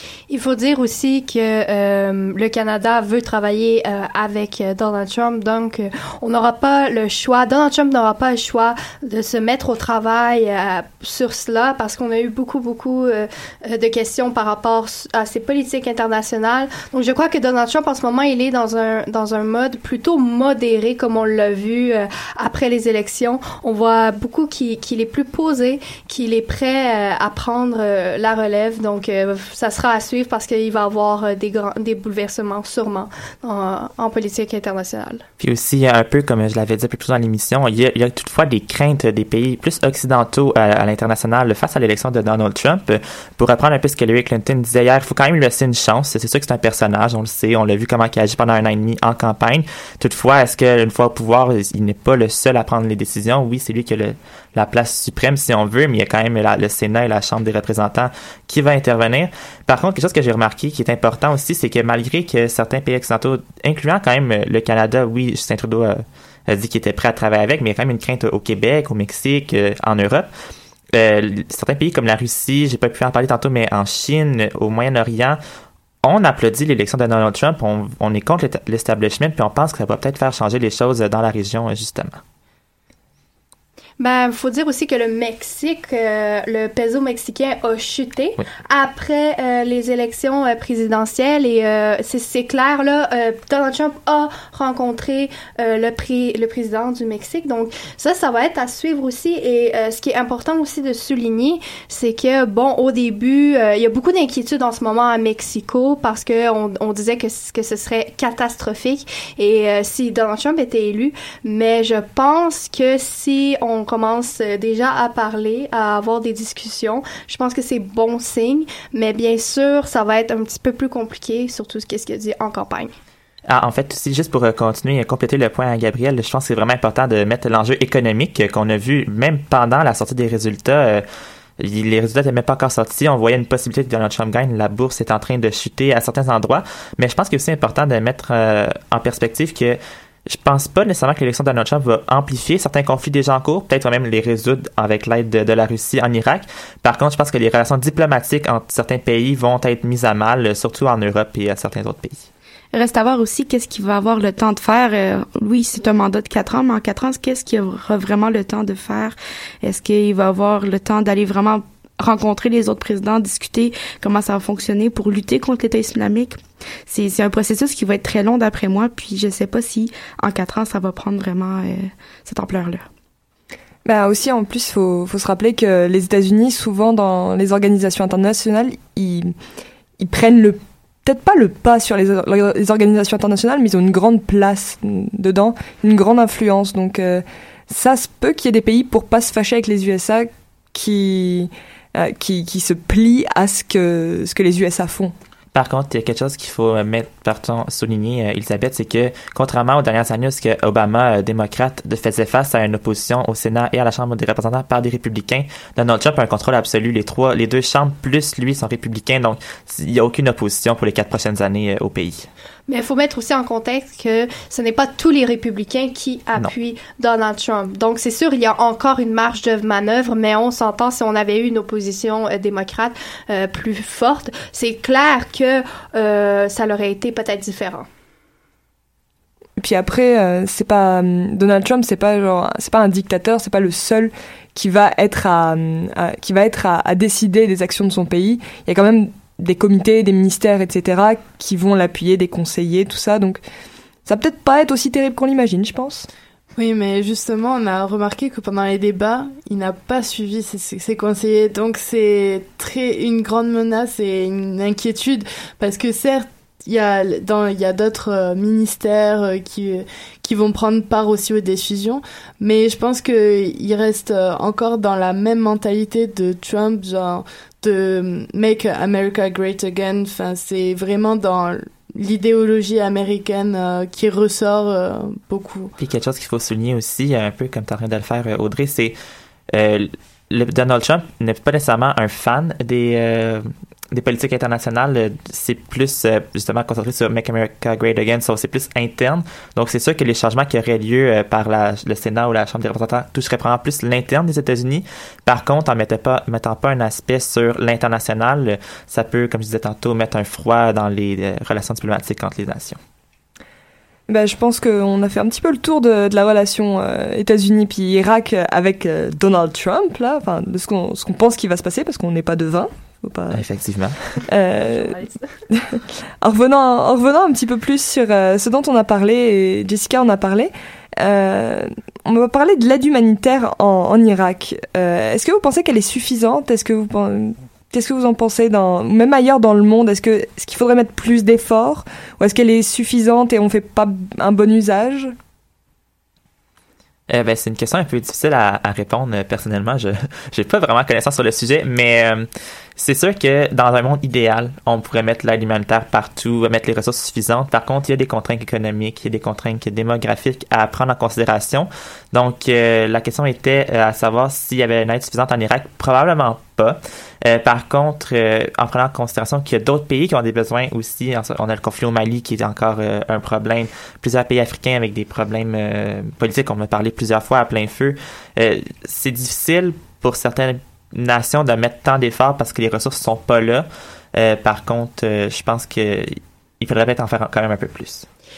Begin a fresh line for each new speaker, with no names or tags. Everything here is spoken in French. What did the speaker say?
Il faut dire aussi que euh, le Canada veut travailler euh, avec euh, Donald Trump, donc on n'aura pas le choix. Donald Trump n'aura pas le choix de se mettre au travail sur cela parce qu'on a eu beaucoup beaucoup de questions par rapport à ces politiques internationales. Donc je crois que Donald Trump en ce moment il est dans un dans un mode plutôt modéré comme on l'a vu après les élections. On voit beaucoup qu'il est plus posé, qu'il est prêt à prendre la relève. Donc ça sera à suivre parce qu'il va y avoir euh, des grands des bouleversements sûrement en, politique internationale.
Puis aussi, un peu comme je l'avais dit plus tôt dans l'émission, il y, a, toutefois des craintes des pays plus occidentaux à, l'international face à l'élection de Donald Trump. Pour reprendre un peu ce que Hillary Clinton disait hier, il faut quand même lui laisser une chance. C'est sûr que c'est un personnage, on le sait, on l'a vu comment il a agi pendant un an et demi en campagne. Toutefois, est-ce qu'une fois au pouvoir, il n'est pas le seul à prendre les décisions? Oui, c'est lui qui a le- la place suprême si on veut, mais il y a quand même le Sénat et la Chambre des représentants qui va intervenir. Par contre, quelque chose que j'ai remarqué qui est important aussi, c'est que malgré que certains pays occidentaux, incluant quand même le Canada, oui, Justin Trudeau a, a dit qu'il était prêt à travailler avec, mais il y a quand même une crainte au Québec, au Mexique, euh, en Europe. Euh, certains pays comme la Russie, j'ai pas pu en parler tantôt, mais en Chine, au Moyen-Orient, on applaudit l'élection de Donald Trump, on, on est contre l'establishment, puis on pense que ça va peut-être faire changer les choses dans la région, euh, justement.
Ben, faut dire aussi que le Mexique, euh, le peso mexicain a chuté après euh, les élections euh, présidentielles et euh, c'est- c'est clair là, euh, Donald Trump a rencontré euh, le prix, le président du Mexique, donc ça, ça va être à suivre aussi. Et euh, ce qui est important aussi de souligner, c'est que bon, au début, euh, il y a beaucoup d'inquiétudes en ce moment à Mexico parce que on, on disait que que ce serait catastrophique et euh, si Donald Trump était élu, mais je pense que si on commence euh, déjà à parler, à avoir des discussions, je pense que c'est bon signe, mais bien sûr, ça va être un petit peu plus compliqué, surtout ce qu'est-ce qu'il dit en campagne.
Ah, en fait, aussi, juste pour euh, continuer et compléter le point à Gabriel, je pense que c'est vraiment important de mettre l'enjeu économique euh, qu'on a vu même pendant la sortie des résultats. les résultats n'étaient même pas encore sortis. On voyait une possibilité que Donald Trump gagne. La bourse est en train de chuter à certains endroits. Mais je pense que c'est important de mettre en perspective que je pense pas nécessairement que l'élection de Donald Trump va amplifier certains conflits déjà en cours, peut-être même les résoudre avec l'aide de, la Russie en Irak. Par contre, je pense que les relations diplomatiques entre certains pays vont être mises à mal, surtout en Europe et à certains autres pays.
Reste à voir aussi qu'est-ce qu'il va avoir le temps de faire. Euh, oui, c'est un mandat de quatre ans, mais en quatre ans, qu'est-ce qu'il aura vraiment le temps de faire? Est-ce qu'il va avoir le temps d'aller vraiment rencontrer les autres présidents, discuter comment ça va fonctionner pour lutter contre l'État islamique? C'est, un processus qui va être très long d'après moi, puis je sais pas si en quatre ans, ça va prendre vraiment euh, cette ampleur-là.
Bah aussi, en plus, faut, faut se rappeler que les États-Unis, souvent dans les organisations internationales, ils, ils prennent le peut-être pas le pas sur les, les organisations internationales, mais ils ont une grande place dedans, une grande influence. Donc euh, ça se peut qu'il y ait des pays pour pas se fâcher avec les USA qui euh, qui, qui se plient à ce que ce que les USA font.
Par contre, il y a quelque chose qu'il faut euh, mettre, pardon, souligner, euh, Elisabeth, c'est que, contrairement aux dernières années où Obama, démocrate, faisait face à une opposition au Sénat et à la Chambre des représentants par des républicains, Donald Trump a un contrôle absolu. Les trois, les deux chambres plus lui sont républicains, donc il n'y a aucune opposition pour les quatre prochaines années au pays.
Mais il faut mettre aussi en contexte que ce n'est pas tous les républicains qui appuient Donald Trump. Donc, c'est sûr, il y a encore une marge de manœuvre, mais on s'entend si on avait eu une opposition euh, démocrate euh, plus forte. C'est clair que euh, ça aurait été peut-être différent.
Puis après, euh, c'est pas hum, Donald Trump, c'est pas genre, c'est pas un dictateur, c'est pas le seul qui va être à, à- qui va être à, à décider des actions de son pays. Il y a quand même des comités, des ministères, etc., qui vont l'appuyer, des conseillers, tout ça. Donc, ça va peut-être pas être aussi terrible qu'on l'imagine, je pense.
Oui, mais justement, on a remarqué que pendant les débats, il n'a pas suivi ses, ses- conseillers. Donc, c'est très une grande menace et une inquiétude parce que certes, il y a a d'autres euh, ministères euh, qui qui vont prendre part aussi aux décisions, mais je pense que il reste euh, encore dans la même mentalité de Trump, de make America great again. Enfin, c'est vraiment dans l'idéologie américaine qui ressort euh, beaucoup.
Puis quelque chose qu'il faut souligner aussi, un peu comme tu es en de le faire, Audrey, c'est euh, Donald Trump n'est pas nécessairement un fan des, des politiques internationales. Euh, C'est plus euh, justement concentré sur Make America Great Again, c'est plus interne. Donc c'est sûr que les changements qui auraient lieu euh, par la, le Sénat ou la Chambre des représentants toucheraient probablement plus l'interne des États-Unis. Par contre, en mettant pas, mettant pas un aspect sur l'international, ça peut, comme je disais tantôt, mettre un froid dans les relations diplomatiques entre les nations.
Ben, je pense qu'on a fait un petit peu le tour de, de la relation États-Unis puis Irak avec Donald Trump, là, enfin, de ce qu'on ce qu'on pense qu'il va se passer, parce qu'on n'est pas devin. Faut pas...
Effectivement.
Euh, en, revenant, en revenant un petit peu plus sur euh, ce dont on a parlé, et Jessica en a parlé, euh, on va parler de l'aide humanitaire en, en Irak. Euh, Est-ce que vous pensez qu'elle est suffisante? Est-ce que vous Qu'est-ce que vous en pensez dans, même ailleurs dans le monde? Est-ce que est-ce qu'il faudrait mettre plus d'efforts? Ou est-ce qu'elle est suffisante et on fait pas un bon usage?
Euh, ben, c'est une question un peu difficile à, à répondre personnellement. Je j'ai pas vraiment connaissance sur le sujet, mais euh, c'est sûr que dans un monde idéal, on pourrait mettre l'aide humanitaire partout, mettre les ressources suffisantes. Par contre, il y a des contraintes économiques, il y a des contraintes démographiques à prendre en considération. Donc, euh, la question était euh, à savoir s'il y avait une aide suffisante en Irak. Probablement pas. Euh, par contre, euh, en prenant en considération qu'il y a d'autres pays qui ont des besoins aussi, on a le conflit au Mali qui est encore euh, un problème, plusieurs pays africains avec des problèmes euh, politiques, on en a parlé plusieurs fois à plein feu. C'est difficile pour certaines nations de mettre tant d'efforts parce que les ressources sont pas là. Euh, par contre, euh, je pense que il faudrait peut-être en faire quand même un peu plus.